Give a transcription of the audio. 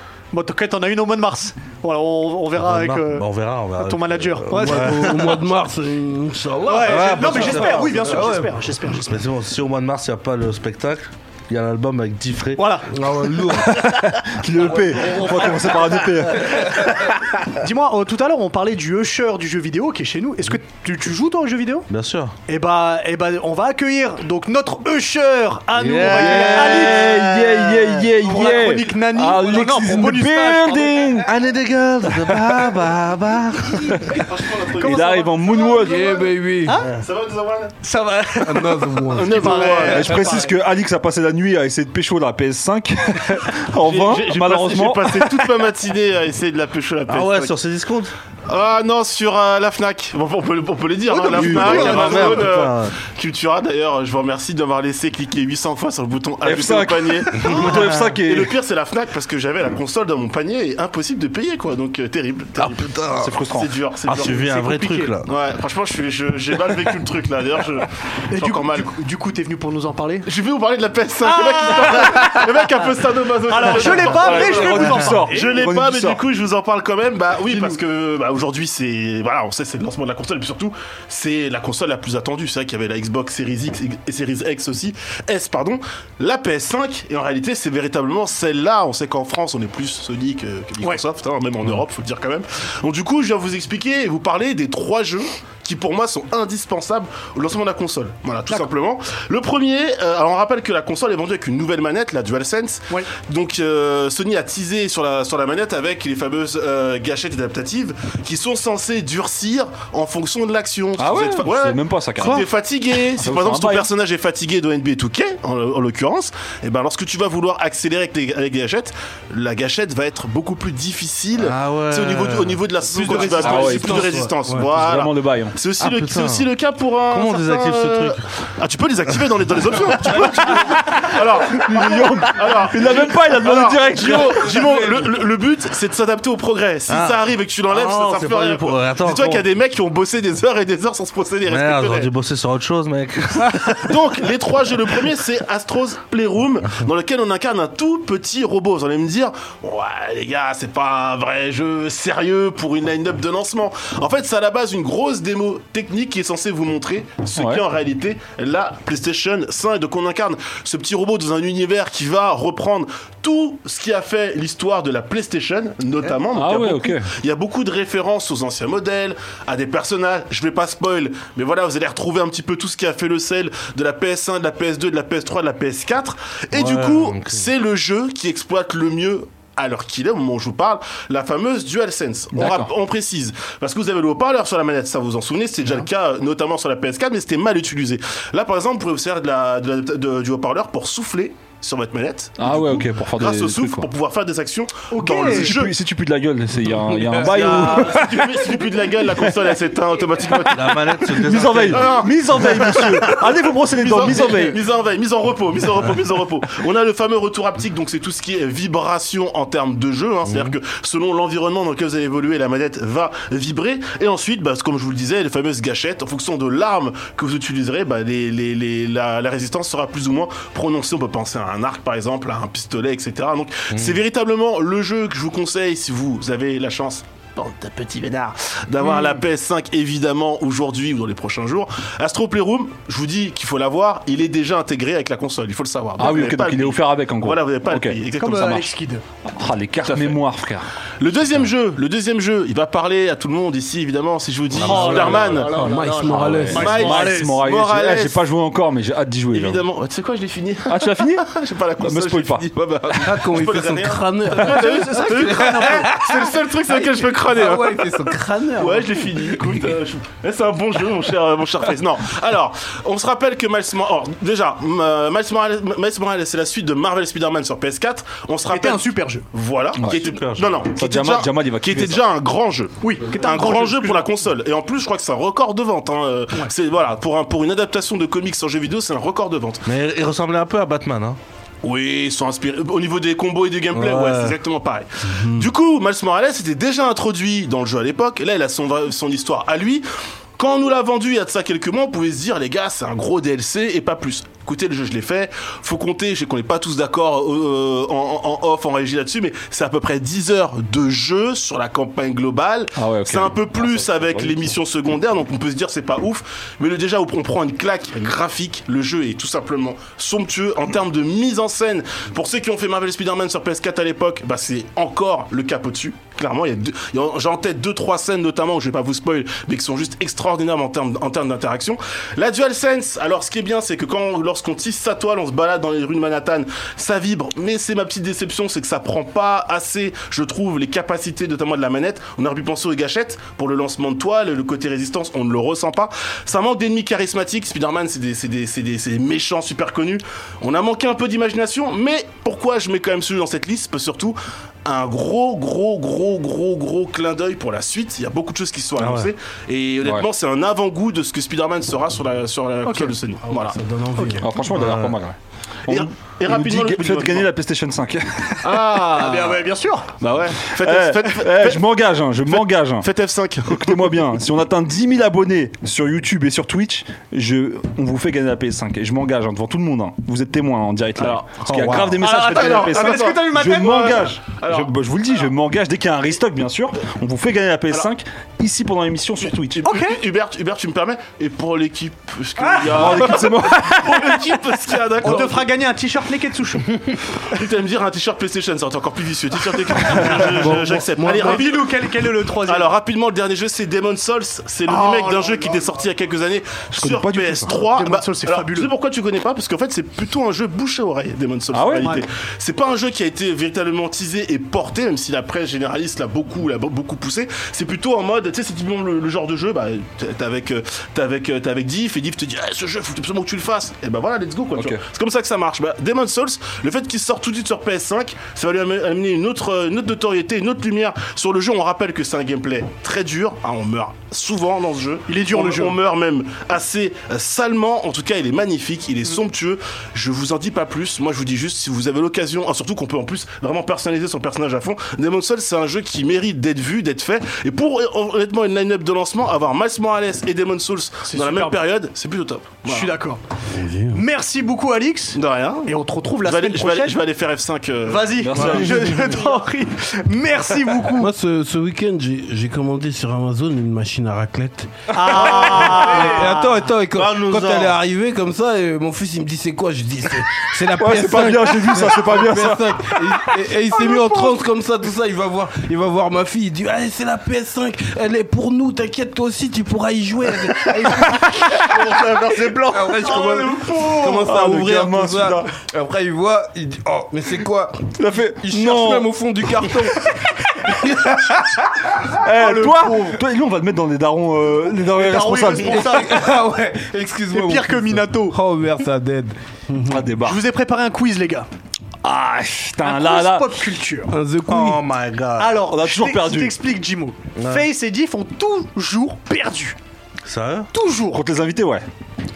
Bon t'inquiète, t'en as une au mois de mars. Voilà, on, on verra avec Bah, euh, on verra, on verra. ton manager. Ouais. Ouais, ouais, Au, au mois de mars, euh, Inch'Allah. j'ai- bah, non mais ça, j'espère, ça, oui bien sûr, ouais. j'espère, j'espère, j'espère. Mais c'est bon, si au mois de mars il n'y a pas le spectacle, il y a l'album avec 10 frais. Voilà, Ah ouais, lourd. Le EP. On va commencer par un E EP. dis-moi, euh, tout à l'heure on parlait du usher du jeu vidéo qui est chez nous. Est-ce que tu, tu joues toi au jeu vidéo Bien sûr. Eh bah, eh bah, on va accueillir donc notre usher à nous, Yeah. Alex, Yeah, yeah, yeah, yeah. pour la chronique Nani. non, Alex non, is pour in the bonus stage. building. Année des gueules, de ba ba ba. Comment Il ça arrive en moonwalk. Yeah, Eh, baby. Hein Ça va Another one. Ouais, Et je précise que Alix a passé la nuit à essayer de pécho la PS5 en vain, J'ai- j'ai malheureusement. passé- J'ai passé toute ma matinée à essayer de la pêcher la pêche. Ah ouais, sur ses discounts Ah non, sur euh, la Fnac. Bon, on, peut, on peut le dire, hein, la oui, Fnac, oui, Amazon, merde, euh, putain. Cultura. D'ailleurs, je vous remercie d'avoir laissé cliquer 800 fois sur le bouton ajouter au F5. panier. Le moto F5 Et le est. pire, c'est la Fnac parce que j'avais la console dans mon panier et impossible de payer quoi. Donc euh, terrible. terrible. Ah, putain. C'est frustrant. C'est dur, c'est Ah, dur. tu vis un C'est vrai compliqué. truc, là. Ouais, franchement, je suis- je- j'ai mal vécu le truc là. D'ailleurs, je Et j'ai du, encore coup- mal. du coup- du coup, t'es venu pour nous en parler Je vais vous parler de la PS5. le, mec, il parle- le mec un peu sadomaso. Alors, Ah je l'ai pas, mais je vais vous en Sort. Je l'ai René pas, du mais sort. du coup, je vous en parle quand même. Bah oui, parce que bah voilà, aujourd'hui, c'est voilà, on sait c'est le lancement de la console, et puis surtout, c'est la console la plus attendue. C'est vrai qu'il y avait la Xbox Series X et Series X aussi, S pardon, la PS5, et en réalité, c'est véritablement celle-là. On sait qu'en France, on est plus Sony que, que Microsoft, hein, même en Europe, faut le dire quand même. Donc du coup, je viens vous expliquer et vous parler des trois jeux qui pour moi sont indispensables au lancement de la console. Voilà, tout simplement. Le premier, euh, alors on rappelle que la console est vendue avec une nouvelle manette, la DualSense. Ouais. Donc euh, Sony a teasé sur la, sur la manette avec les fameuses euh, gâchettes adaptatives qui sont censées durcir en fonction de l'action. Ah Si vous ouais, êtes fa- je savais même pas ça, Si carrément. t'es fatigué, si vous par exemple fera si un ton bail. personnage est fatigué de NBA 2K en, en l'occurrence, et ben lorsque tu vas vouloir accélérer avec les, avec les gâchettes, la gâchette va être beaucoup plus difficile. Ah ouais. C'est au niveau, du- au niveau de la de sauce quand tu vas résistance. appuyer, Ah ouais, plus de ouais. résistance. Ouais, plus Voilà. Vraiment le bail. hein. C'est aussi, Ah, le, putain. c'est aussi le cas pour un. Comment on certain, désactive ce euh, truc Ah, tu peux désactiver dans les, dans les options. tu peux, tu peux. Alors, alors, Il l'a même pas, Ah, il a demandé alors, direct. Jimo, Jimo, le, le- le but, c'est de s'adapter au progrès. Si Ah. ça arrive et que tu l'enlèves, Ah non, ça, c'est ça fait pas rien. du pour- quoi. Attends, Dis-toi qu'il y a comment- des mecs qui ont bossé des heures et des heures sans se procéder. Merde, j'aurais respecte-les. dû bosser sur autre chose, mec. Donc, les trois jeux, le premier, c'est Astro's Playroom, dans lequel on incarne un tout petit robot. Vous allez me dire, ouais, les gars, c'est pas un vrai jeu sérieux pour une line-up de lancement. En fait, c'est à la base une grosse démo technique qui est censée vous montrer ce Ouais. qu'est en réalité la PlayStation 5. Donc, on incarne ce petit robot dans un univers qui va reprendre tout ce qui a fait l'histoire de la PlayStation, notamment. Donc, Ah il y a ouais, beaucoup- ok. il y a beaucoup de références aux anciens modèles, à des personnages. Je vais pas spoil, mais voilà, vous allez retrouver un petit peu tout ce qui a fait le sel de la PS1, de la PS2, de la PS3, de la PS4. Et du Ouais, coup, euh, ok. c'est le jeu qui exploite le mieux. Alors qu'il est, au moment où je vous parle, la fameuse DualSense. On, D'accord. rap- on précise. Parce que vous avez le haut-parleur sur la manette, ça vous vous en souvenez, c'était déjà le cas, euh, notamment sur la PS4, mais c'était mal utilisé. Là, par exemple, vous pouvez vous servir de la- de la- de- du haut-parleur pour souffler sur votre manette. Ah ouais, ok, pour faire des. Grâce au des trucs, souffle, quoi. pour pouvoir faire des actions Ok. dans les Si tu jeux. pues- Si tu pues de la gueule, c'est- il y a un il y a un Il bail y a- ou. si, tu fais, si tu pues de la gueule, la console elle s'éteint automatiquement. La manette se Mise en veille, Non, non. mise en veille, monsieur. Allez vous brosser les dents, mise en veille. mise en veille, mise en repos, mise en repos, mise en repos. On a le fameux retour haptique, donc c'est tout ce qui est vibration en termes de jeu. hein. C'est-à-dire Mhm. que selon l'environnement dans lequel vous allez évoluer, la manette va vibrer. Et ensuite, bah, comme je vous le disais, les fameuses gâchettes, en fonction de l'arme que vous utiliserez, bah, les- les- les- la, la résistance sera plus ou moins prononcée. On peut penser à un arc par exemple, à un pistolet, etc. Donc Mhm. c'est véritablement le jeu que je vous conseille si vous avez la chance bande de petits vénards, d'avoir Hmm. la PS5 évidemment aujourd'hui ou dans les prochains jours. Astro Playroom, je vous dis qu'il faut l'avoir, il est déjà intégré avec la console, il faut le savoir. Ah Donc, oui, vous ok, n'avez pas donc à le il est payer. offert avec en gros. Voilà, vous n'avez pas à le Ok. payer, exactement. Comme ça euh, marche. Alex Kidd. Ah, les cartes mémoire, frère. Le deuxième jeu, le deuxième jeu, il va parler à tout le monde ici évidemment si je vous dis Ah Spider-Man. Oh, Miles Morales. Miles Miles Morales. Morales. Eh, J'ai pas joué encore, mais j'ai hâte d'y jouer. j'avoue. Évidemment, tu sais quoi, je l'ai fini. Ah, tu l'as fini J'ai pas la console. me spoil je l'ai pas. fini. Ouais, bah, Ah, comment il Je peux fait son le dire. crâneur. t'as vu, c'est ça que tu crânes un peu. C'est le seul truc sur lequel je peux crâner. hein. Ah ouais, il fait son crâneur. Ouais, je l'ai fini. Écoute, euh, je- eh, c'est un bon jeu, mon cher, euh, mon cher Face. Non. Alors, on se rappelle que Miles Morales. Déjà, m- euh, Miles Morales, Miles Morales, c'est la suite de Marvel Spider-Man sur PS4. On se C'était rappelle. un super jeu. Voilà. qui était- super jeu. non, non. Qui était, Jamal- déjà, Jamal, il va qui kiffer était déjà un grand jeu. Oui, qui était un grand jeu pour la console. Et en plus, je crois que c'est un record de vente. hein. Euh, C'est voilà, pour un pour une adaptation de comics en jeu vidéo, c'est un record de vente. Mais il ressemblait un peu à Batman, hein. Oui, ils sont inspirés. Au niveau des combos et du gameplay, ouais, Ouais. c'est exactement pareil. Du coup, Miles Morales était déjà introduit dans le jeu à l'époque. Là, il a son, son histoire à lui. Quand on nous l'a vendu il y a de ça quelques mois, on pouvait se dire, les gars, c'est un gros DLC et pas plus. Écoutez, le jeu, je l'ai fait. Faut compter, je sais qu'on n'est pas tous d'accord euh, en, en- en off, en régie là-dessus, mais c'est à peu près 10 heures de jeu sur la campagne globale. Ah ouais, ok. C'est un peu Ah, plus ça, c'est avec pas les missions secondaires, donc on peut se dire c'est pas ouf. Mais le, déjà, on prend une claque graphique. Le jeu est tout simplement somptueux en termes de mise en scène. Pour ceux qui ont fait Marvel Spider-Man sur PS4 à l'époque, bah c'est encore le cap au-dessus. Clairement, il y a deux- il y en- j'ai en tête deux trois scènes notamment, je vais pas vous spoil, mais qui sont juste extraordinaires en termes en termes d'interaction. La DualSense, alors ce qui est bien, c'est que quand lorsqu'on tisse sa toile, on se balade dans les rues de Manhattan, ça vibre. Mais c'est ma petite déception, c'est que ça prend pas assez, je trouve, les capacités notamment de la manette. On aurait pu penser aux gâchettes pour le lancement de toile, le côté résistance, on ne le ressent pas. Ça manque d'ennemis charismatiques. Spider-Man, c'est des, c'est des- c'est des- c'est des méchants super connus. On a manqué un peu d'imagination, mais pourquoi je mets quand même celui dans cette liste Parce que Surtout, un gros, gros, gros, gros, gros clin d'œil pour la suite. Il y a beaucoup de choses qui se sont Ah annoncées. Et honnêtement, c'est un avant-goût de ce que Spider-Man sera sur la, sur la console de Sony. Voilà. Ça donne envie. Ah, Franchement, il a l'air pas mal. ouais. Et On- Et Il nous dit, rapidement, le- faites gagner la PlayStation 5. Ah, Bien, ouais, Eh, bien sûr. Bah ouais. Faites, Eh, faites- eh, je m'engage, hein, je m'engage. hein. faites F5. Écoutez-moi bien, si on atteint 10 000 abonnés sur YouTube et sur Twitch, je, on vous fait gagner la PS5. Et je m'engage hein, devant tout le monde. hein. Vous êtes témoin en direct là. Parce qu'il y a grave des messages Alors, faites gagner attends, la PS5. attends, est-ce que t'as vu ma je tête, moi m'engage. Alors. Je, bah, je vous le dis, je m'engage. Dès qu'il y a un restock, bien sûr, on vous fait gagner la PS5 ici pendant l'émission sur Twitch. Ok. Hu- Hubert, Hubert, tu me permets Et pour l'équipe, parce qu'il y a. Oh, écoute, c'est moi. pour l'équipe, parce qu'il y a Ah. On d'accord. te fera gagner un t-shirt Neketsucho. Tu vas me dire un t-shirt PlayStation, ça va être encore plus vicieux. T-shirt équipe, je- je- j'accepte. Allez, rapide. Bilou, quel, quel est le troisième Alors rapidement, le dernier jeu, c'est Demon's Souls. C'est Oh le remake d'un jeu qui était sorti il y a quelques années connais sur pas du tout, PS3. Demon's Souls, c'est alors, fabuleux. Tu sais pourquoi tu connais pas Parce qu'en fait, c'est plutôt un jeu bouche à oreille, Demon's Souls. Ah en ouais réalité. C'est pas un jeu qui a été véritablement teasé et porté, même si la presse généraliste l'a beaucoup, l'a beaucoup poussé. C'est plutôt en mode, tu sais, c'est typiquement le, le genre de jeu. Bah, t'es- t'es avec, euh, t'es avec, euh, t'es avec Diff et Diff te dit, Ah, ce jeu, faut absolument que tu le fasses. Et bah voilà, let's go quoi. tu Ok. vois. C'est comme ça que ça marche. Bah, Demon's Souls, le fait qu'il sorte tout de suite sur PS5, ça va lui am- amener une autre, euh, une autre notoriété, une autre lumière sur le jeu. On rappelle que c'est un gameplay très dur. Ah, on meurt souvent dans ce jeu. Il est dur le jeu. On meurt même assez euh, salement. En tout cas, il est magnifique, il est somptueux. Je vous en dis pas plus. Moi, je vous dis juste si vous avez l'occasion, ah, surtout qu'on peut en plus vraiment personnaliser son personnage à fond. Demon's Souls, c'est un jeu qui mérite d'être vu, d'être fait. Et pour euh, honnêtement une line-up de lancement, avoir Miles Morales et Demon's Souls dans la même période, c'est plutôt top. Je Voilà. suis d'accord. Merci beaucoup, Alix. De rien. Et on te retrouve la Je vais, semaine aller, je, vais aller, prochaine. je vais aller faire F5. euh, Vas-y, je, je t'en prie. Merci beaucoup. Moi, ce, ce week-end, j'ai j'ai commandé sur Amazon une machine à raclette. Et Ah, attends, attends, et quand, Parle-nous-en. quand elle est arrivée comme ça, et mon fils il me dit c'est quoi Je dis c'est- c'est la Ouais, PS5. c'est pas bien, j'ai vu ça, c'est pas bien ça. PS5. Et, et- et il s'est mis en transe comme ça, tout ça. Il va voir, il va voir ma fille. Il dit allez c'est la PS5. Elle est pour nous. T'inquiète, toi aussi tu pourras y jouer. Elle- elle- commence à faire ses plans. Après, je commence, je commence à Ah, le ouvrir gamin, tout ça. Après, il voit, il dit Oh, mais c'est quoi Il a fait. Il cherche non. même au fond du carton. Eh, toi, toi, lui, on va le mettre dans les darons, euh, les darons responsables. ah ouais, excuse-moi. c'est mon pire que fils. Minato. Oh merde, ça dead. Ah, débat. Je vous ai préparé un quiz, les gars. Ah, putain, Un là, quiz là. pop culture. Un The Queen. Oh my god. Alors, on a je toujours t'ex- perdu. Je t'explique, Jimo. Face et Diff ont toujours perdu. Sérieux Toujours. Contre les invités, ouais.